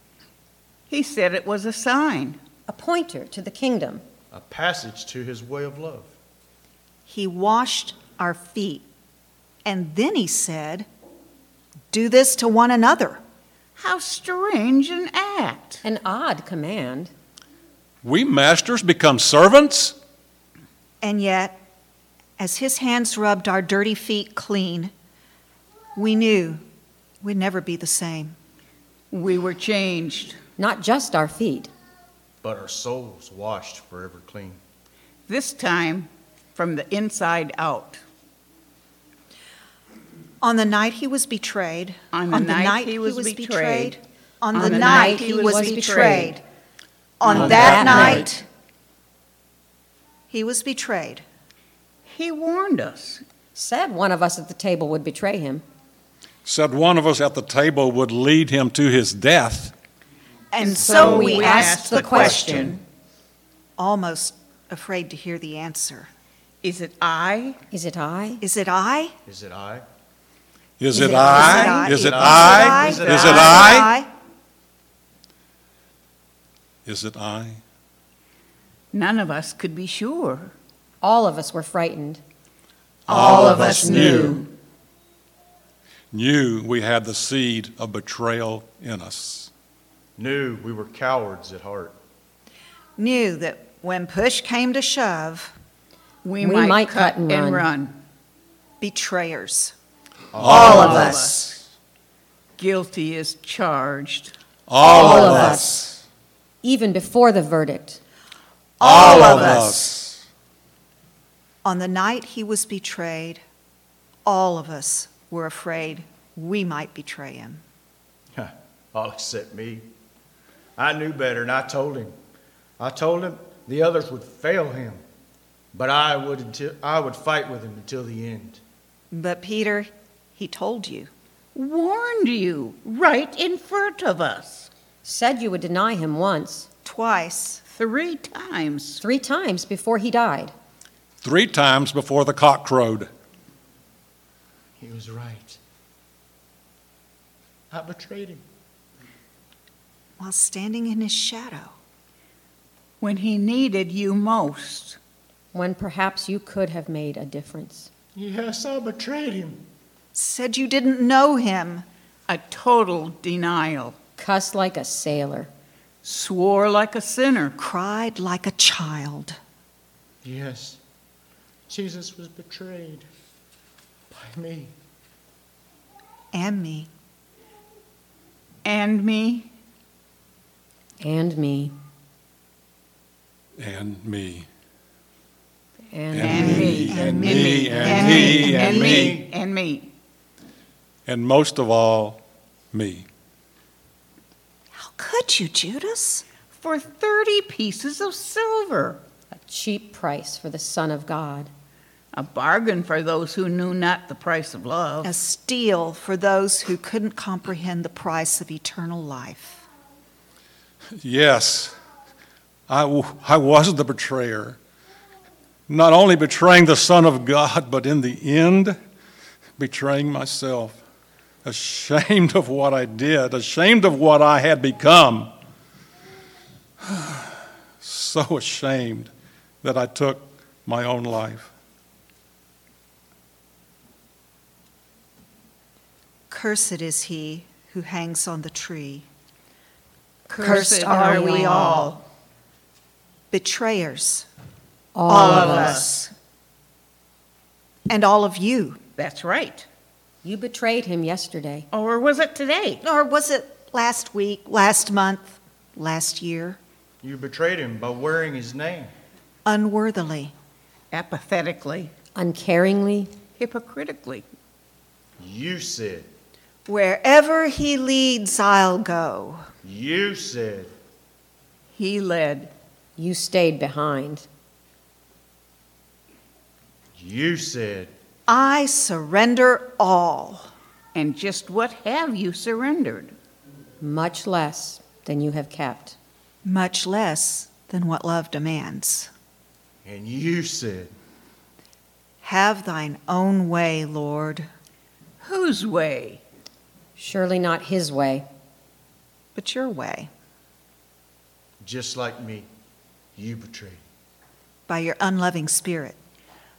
He said it was a sign. a pointer to the kingdom. a passage to his way of love. He washed our feet. And then he said, Do this to one another. How strange an act. An odd command. We masters become servants? And yet, as his hands rubbed our dirty feet clean, we knew we'd never be the same. We were changed. Not just our feet. But our souls washed forever clean. This time, from the inside out. On the night he was betrayed, On the night he was betrayed. on the night he was betrayed, on that that night he was betrayed. He warned us. Said one of us at the table would betray him. Said one of us at the table would lead him to his death. And so we asked the question, almost afraid to hear the answer. Is it I? Is it I? Is it I? Is it I? Is Is it it I? Is it I? Is it Is I? Is it I? None of us could be sure. All of us were frightened. All of us knew. Knew we had the seed of betrayal in us. Knew we were cowards at heart. Knew that when push came to shove, We, We might, might cut, cut and and run. run. betrayers. All of us. Guilty is charged. All All of of us. Even before the verdict, All of us. On the night he was betrayed, all of us were afraid we might betray him. All except me. I knew better and I told him. I told him the others would fail him, but I would, until, I would fight with him until the end. But Peter, he told you. Warned you right in front of us. said you would deny him once, Twice, Three times. three times before he died. Three times before the cock crowed. He was right. I betrayed him. while standing in his shadow, When he needed you most. When perhaps you could have made a difference. Yes, I betrayed him. said you didn't know him, A total denial. Cuss like a sailor. Swore like a sinner. cried like a child. Yes, Jesus was betrayed by me. And me, And me. And me. And me. And, And me. And me. And me. And me. And me. And most of all, me. how could you, Judas? For 30 pieces of silver. a cheap price for the Son of God. A bargain for those who knew not the price of love. A steal for those who couldn't comprehend the price of eternal life. Yes, I, w- I was the betrayer. Not only betraying the Son of God, but in the end, betraying myself. Ashamed of what I did, ashamed of what I had become. so ashamed that I took my own life. Cursed is he who hangs on the tree. Cursed are we all, Betrayers, All, of us. And all of you. That's right. You betrayed him yesterday. Or was it today? Or was it last week, last month, last year? You betrayed him by wearing his name. Unworthily. Apathetically, Uncaringly, hypocritically. You said, Wherever he leads, I'll go. you said, He led. you stayed behind. you said, I surrender all. And just what have you surrendered? Much less than you have kept. much less than what love demands. and you said, Have thine own way, Lord. Whose way? Surely not his way. but your way. Just like me, you betrayed. by your unloving spirit.